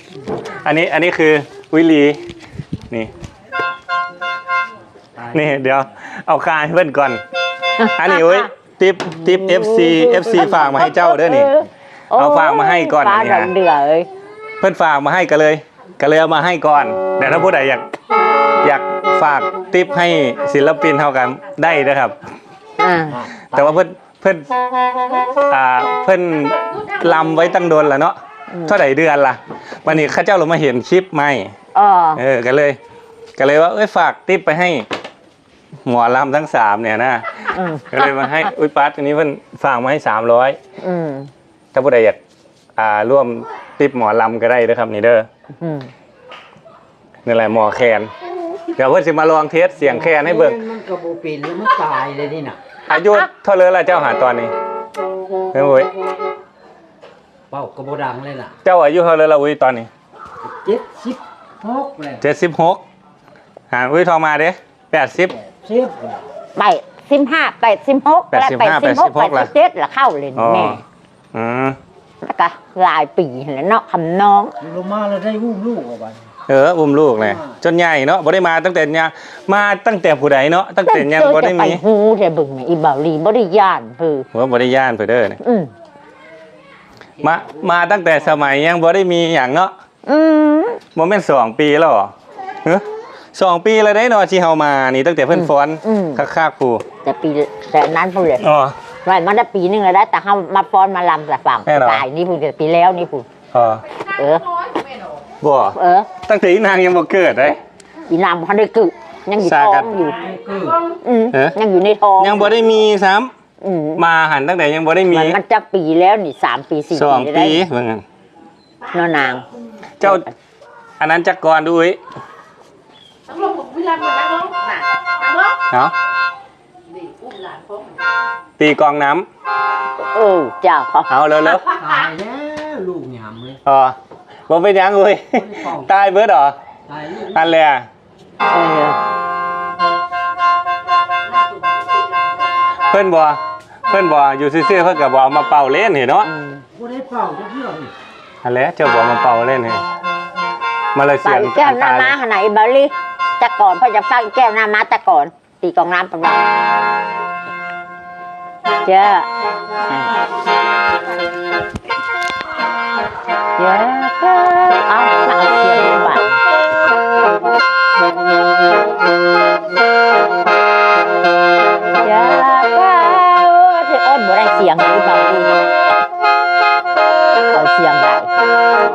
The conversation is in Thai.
อันนี้อันนี้คือวิลีนี่ นี่เดี๋ยวเอาคาให้เพื่อนก่อน อันนี้เว้ยติปติป FC FC ฝากมาให้เจ้าเด้อนี่ เอาฝากมาให้ก่อนอันนี้ฟ้าฮะเดือดเลยเพื่อนฝากมาให้กันเลยก็เลยเอามาให้ก่อนแต่ถ้าผู้ใดอยากอยากฝากติปให้ศิลปินเท่ากันได้นะครับ อ่าแต่ว่าเพื่อน เพื่อนอ่าเพื่อนลำไว้ตั้งโดนแล้วเนาะเท่าไหร่เดือนล่ะวันนี้ข้าเจ้าเรามาเห็นคลิปไหมเออเออก็เลยก็เลยว่าเอ้ยฝากติปไปให้หมอลำทั้งสามเนี่ยนะอืมก็เลยมาให้อุ้ยปัดอันนี้เพื่อนฝากมาให้สามร้อยอืมถ้าผู้ใดอยากอ่าร่วมติปหมอลำก็ได้นะครับนี่เด้ออืมนี่แหละหมอแคนเดี๋ยวเพื่อนสิมาลองเทสเสียงแคนให้เบิ่งมันกระบูปินแล้วมันตายเลยนี่น่ะ อายุเท่าเลยละเจ้าหาตอนนี้เฮ้ยเว้ยเป่ากระโบดังเลยน่ะเจ้าอายุเท่าเลยละอุ้ยตอนนี้เจ็ดสิบหกเลยเจ็ดสิบหกหาอุ้ยทองมาเด้แปดสิบสิบไปสิบห้าไปสิบหกแล้วไป85สิบหกไป86ล่ะสิบเจ็ดแล้วเข้าเลยอ๋อแม่อืมแล้วก็หลายปีแล้วเนาะคำน้องลงมาแล้วได้วู้ลูกออกไป เอออุ้มลูกเลยจนใหญ่เนาะบ่ได้มาตั้งแต่เนี่ยมาตั้งแต่ผู้ใดเนาะตั้งแต่ยังบ่ได้จะไปมีฮูแต่บึงเนี่ยอีบ่าวลีบ่ได้ย่านเพื่อหัวบ่ได้ย่านเพิ่นเด้อเนี่ยอืมมามาตั้งแต่สมัยยังบ่ได้มีหยังเนาะอืมบ่แม่นสองปีแล้วเหรอฮะสองปีแล้วได้เนาะที่เฮามานี่ตั้งแต่เพิ่นฟ้อนอืมคักๆผู้แต่ปีแต่นั้นพูดเลยอ๋อไว้มันได้ปีหนึงแล้วได้แต่เขามาฟ้อนมาลำแต่ฝั่งแน่นอนตายนี่พูดแต่ปีแล้วนี่พูดอ๋อเออบ่เออ ตั้งแต่อีนางยังบ่เกิดเด้อีนามเขาได้กึยังอยู่สาท้อกังนอยู่คืออืมเอ๊ะยังอยู่ในท้องยังบ่ได้มีซ้ำอืมมาหันตั้งแต่ยังบ่ได้มีมันมันจะปีแล้วนี่สามปีสี่สองปีปีได้เหมือนกันเนาะนางเจ้าอันนั้นจักรกรดูอีต้องลงเวลามันนักร้องเนาะตีกลองน้เออเจ้าเขาำเอาเร็วตายแล้วลูกหยามเลย ๆอ๋อ บ่เป็นหยังเว้ยตายเบิดเหรอตายลูกอันเลยอะเออเพิ่นบ่เพิ่นบ่อยู่ซื่อๆเพิ่นก็บ่เอามาเป่าเล่นเห็นเนาะอืมบ่ได้เป่าจะเพื่อนอันแล้วเจ้าบ่เอามาเป่าเล่นเห็นมาเลยไปเสียงแก้วหน้าม้าขนาดบาลีแต่ก่อนพ่อจะฟังแก้วหน้าม้าแต่ก่อน ตีกองน้ำประมาณเจ้า เจ้าก็เอามาเอาเสียงบัดเจ้าก็ที่อ้นบ่ได้เสียงหรือเปล่าดีเอาเสียงไหน